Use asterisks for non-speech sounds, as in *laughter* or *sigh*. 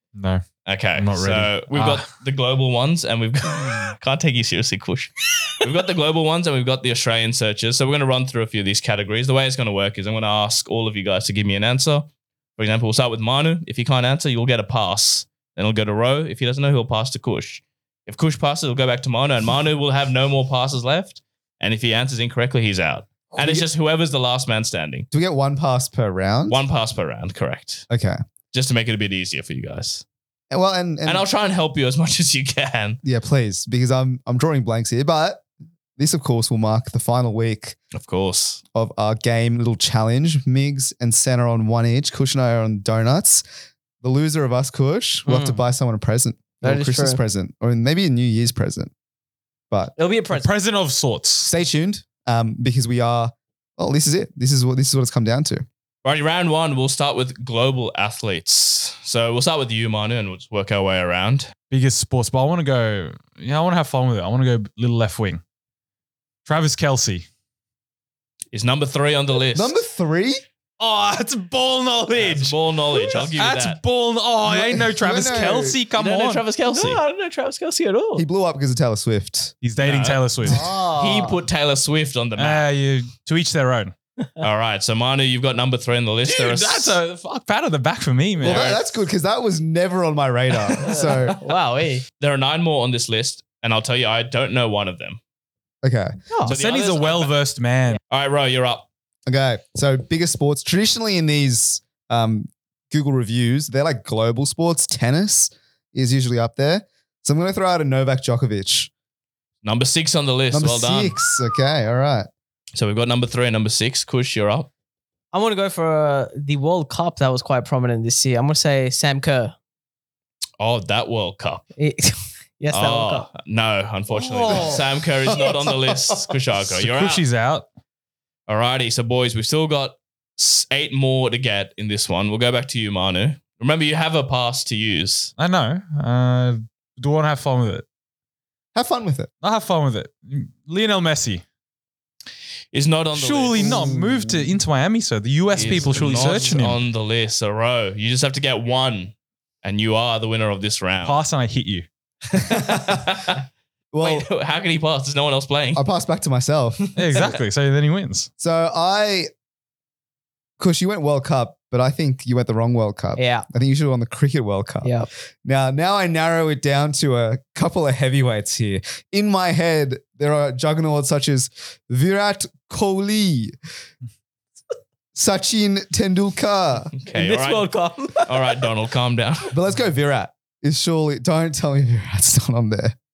No. Okay. I'm not ready. So we've Ah. got the global ones and *laughs* we've got can't take you seriously, Kush. we've got the global ones and we've got the Australian searches. So we're gonna run through a few of these categories. The way it's gonna work is I'm gonna ask all of you guys to give me an answer. For example, we'll start with Manu. If he can't answer, you'll get a pass. Then it'll go to Ro. If he doesn't know, he'll pass to Kush. If Kush passes, it'll go back to Manu, and Manu will have no more passes left. And if he answers incorrectly, he's out. And it's just whoever's the last man standing. Do we get one pass per round? One pass per round, correct. Okay. Just to make it a bit easier for you guys. And Well, and, And I'll try and help you as much as you can. yeah, please, because I'm I'm drawing blanks here, but this, of course, will mark the final week Of course. of our game little challenge. Migs and Sen are on one each. Kush and I are on donuts. the loser of us, Kush, will have to Mm. buy someone a present, That or a is Christmas true. present, or maybe a New Year's present. But It'll be a A present. present of sorts. stay tuned um, because we are. Oh, this is it. This is what this is what it's come down to. Alrighty, round one. We'll start with global athletes. So we'll start with you, Manu, and we'll just work our way around. Biggest sports, but I want to go. Yeah, I want to have fun with it. I want to go little left wing. Travis Kelsey. Is number three on the list? Number three. Oh, that's ball knowledge. That's ball knowledge. I'll give you That's that. bull. Oh, ain't no You Travis know- Kelsey. Come you don't know on. Travis Kelsey. No, I don't know Travis Kelsey at all. He blew up because of Taylor Swift. He's dating No. Taylor Swift. He put Taylor Swift on the map. Ah, you, to each their own. All right, so Manu, you've got number three on the list. Dude, There are that's a fuck pat on the back for me, Well, man. that, that's good because that was never on my *laughs* radar. so wow, eh? there are nine more on this list, and I'll tell you, I don't know one of them. okay, Oh, So But the then he's a others- well versed man. All right, Ro, you're up. okay. So biggest sports traditionally in these um, Google reviews, they're like global sports. Tennis is usually up there. So I'm going to throw out a Novak Djokovic. Number six on the list. Number well done. six. Okay, all right. So we've got number three and number six. Kush, you're up. I want to go for uh, the World Cup that was quite prominent this year. I'm going to say Sam Kerr. *laughs* Oh, that World Cup. Eh, yes, that World oh, Cup. no, unfortunately. Oh. Sam Kerr is not on the list. *laughs* Kusharko, you're out. Kuchi's out. Alrighty, so boys, we've still got s- eight more to get in this one. We'll go back to you, Manu. Remember, you have a pass to use. I know. Uh, do want to have fun with it. Have fun with it. I'll have fun with it. Lionel Messi. Is not on the Surely list. not. Moved to into Miami, so the US Is people surely not searching him. on the list. So, Ro, you just have to get one, and you are the winner of this round. Pass and I hit *laughs* you. Well, Wait, *laughs* how can he pass? There's no one else playing. I pass back to myself. Yeah, exactly. so then he wins. So I, Kush, you went World Cup, but I think you went the wrong World Cup. Yeah. I think you should have won the Cricket World Cup. Yeah. Now, now I narrow it down to a couple of heavyweights here. In my head, there are juggernauts such as Virat Kohli, Sachin Tendulkar. Okay, In this all right. World Cup. all right, Donald, *laughs* calm down. But let's go Virat. Is surely don't tell me Virat's not on there.